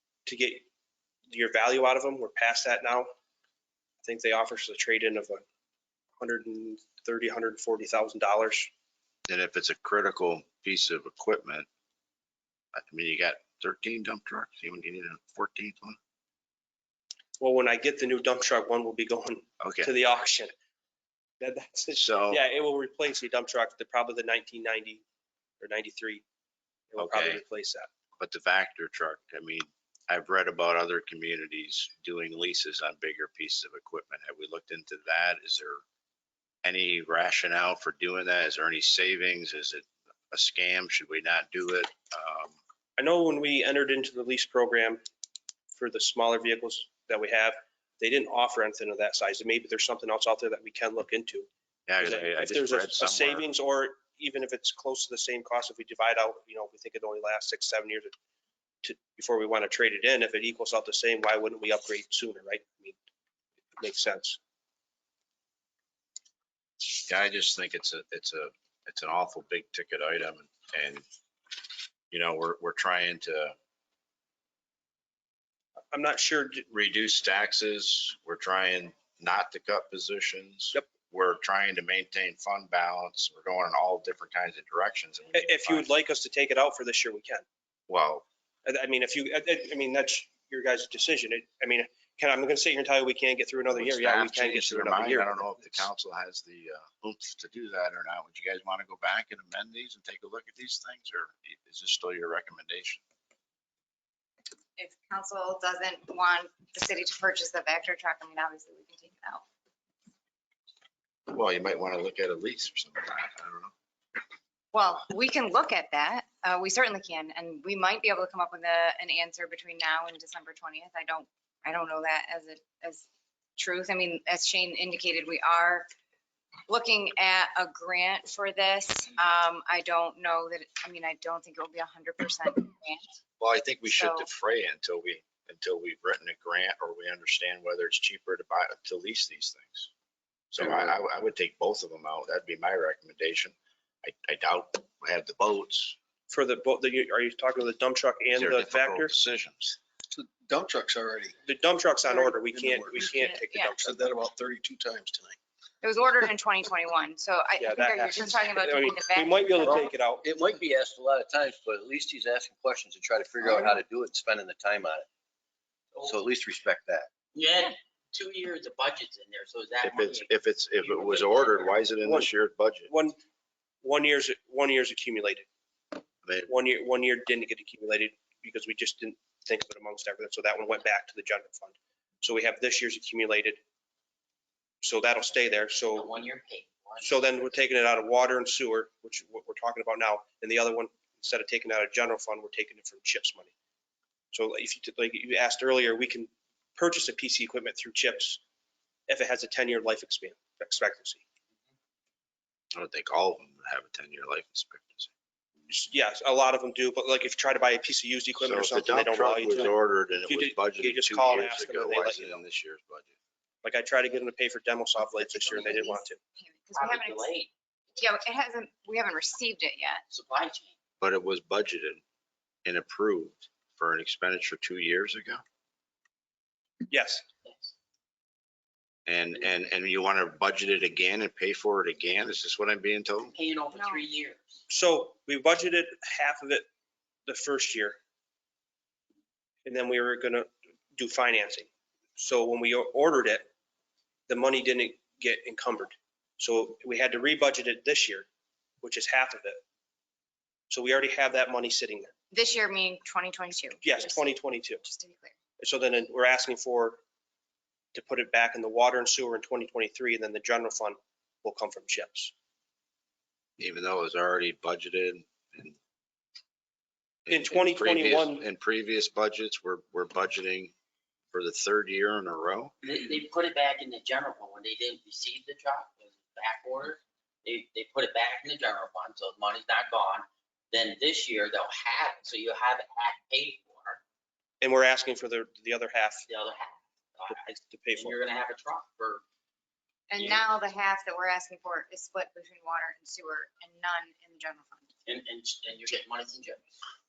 to get your value out of them. We're past that now. I think they offer us a trade-in of a hundred and thirty, hundred and forty thousand dollars. And if it's a critical piece of equipment, I mean, you got 13 dump trucks, you would need a 14th one? Well, when I get the new dump truck, one will be going to Okay, the auction. That, that's it. so, Yeah, it will replace the dump truck, the, probably the nineteen ninety or ninety-three. It will probably Okay. replace that. but the Vector truck, I mean, I've read about other communities doing leases on bigger pieces of equipment. Have we looked into that? Is there any rationale for doing that? Is there any savings? Is it a scam? Should we not do it? Um, I know when we entered into the lease program for the smaller vehicles that we have, they didn't offer anything of that size. And Maybe there's something else out there that we can look into. Yeah, 'cause I- I If just there's a read a somewhere- savings or even if it's close to the same cost, if we divide out, you know, if we think it only lasts six, seven years to, before we want to trade it in, if it equals out the same, why wouldn't we upgrade sooner, right? I mean, it Makes sense. Yeah, I just think it's a, it's a, it's an awful big ticket item and, you know, we're, we're trying to I'm not sure, d- reduce taxes. We're trying not to cut positions. Yep. We're trying to maintain fund balance. We're going in all different kinds of directions. and we i- need to if you find- would like us to take it out for this year, we can. Well, I- I mean, if you, I- I, I mean, that's your guys' decision. It- I mean, can, I'm gonna sit here and tell you we can't get through another would year. Yeah, we staff can get change through their another mind? year. I don't know if the It's- council has the uh, oomph to do that or not. Would you guys want to go back and amend these and take a look at these things or is this still your recommendation? if council doesn't want the city to purchase the Vector truck, I mean, obviously we can take it out. Well, you might want to look at a lease or something. I don't know. Well, we can look at that. Uh, we certainly can, and we might be able to come up with a, an answer between now and December twentieth. I don't, I don't know that as a, as truth. I mean, as Shane indicated, we are looking at a grant for this. Um, I don't know that, I mean, I don't think it will be a hundred percent grant. Well, I think we should So- defray it until we, until we've written a grant or we understand whether it's cheaper to buy, to lease these things. So I, I would- I would take both of them out. That'd be my recommendation. I, I doubt we have the boats. For the, boat, the- are you talking the dump truck and These are the difficult tractor? Decisions. So Dump trucks already. The dump truck's on Right. order. We In the can't, works. we can't take the Yeah. dump Said truck. that about 32 times tonight. It was ordered in twenty twenty-one, so I Yeah, think that you're happens. just talking about I mean, doing the We Vector. might be able to truck. take it out. It might be asked a lot of times, but at least he's asking questions and trying to figure out how to do it and spending the time on it. So at least respect that. You had two years of budgets in there, so is that If money? it's, if it's, if it was ordered, why is it in this year's budget? One, one year's, one year's accumulated. I mean, One year, one year didn't get accumulated because we just didn't think of it amongst everything. So that one went back to the general fund. So we have this year's accumulated. So that'll stay there. So One year paid. one- So then we're taking it out of water and sewer, which what we're talking about now, and the other one, instead of taking it out of general fund, we're taking it from CHIPS money. So like, if you, like you asked earlier, we can purchase a PC equipment through CHIPS if it has a ten-year life expan, expectancy. I don't think all of them have a ten-year life expectancy. Just- Yes, a lot of them do, but like if you try to buy a piece of used So equipment or if the something, they dump don't allow truck you was to. ordered and You it was did- you budgeted just two call and years ask them ago, and they why let is you it know. in this year's budget? Like I tried to get them to pay for demo saw blades this year and they didn't want to. Because we Probably haven't, ex- delayed yeah, it hasn't, we haven't received it yet. supply chain. but it was budgeted and approved for an expenditure two years ago. Yes, Yes. And, and, and you want to budget it again and pay for it again? Is this what I'm being told? Paying over No. three years. so we budgeted half of it the first year. And then we were gonna do financing. So when we ordered it, the money didn't get encumbered. So we had to rebudget it this year, which is half of it. So we already have that money sitting there. This year meaning 2022. Yes, just- 2022. Just to be clear. So then uh, we're asking for, to put it back in the water and sewer in 2023, and then the general fund will come from chips. Even though it was already budgeted and. In previous- 2021 In previous budgets, we're, we're budgeting for the third year in a row. They, they put it back in the general fund when they didn't receive the truck, it was back order. They, they put it back in the general fund, so the money's not gone. Then this year they'll have it, so you'll have it half paid for, And we're asking for the, the other half the other half. Uh, to- I- to pay And for. you're gonna have a truck for And Yeah. now the half that we're asking for is split between water and sewer and none in the general fund. And, and, and you're getting money from Jim.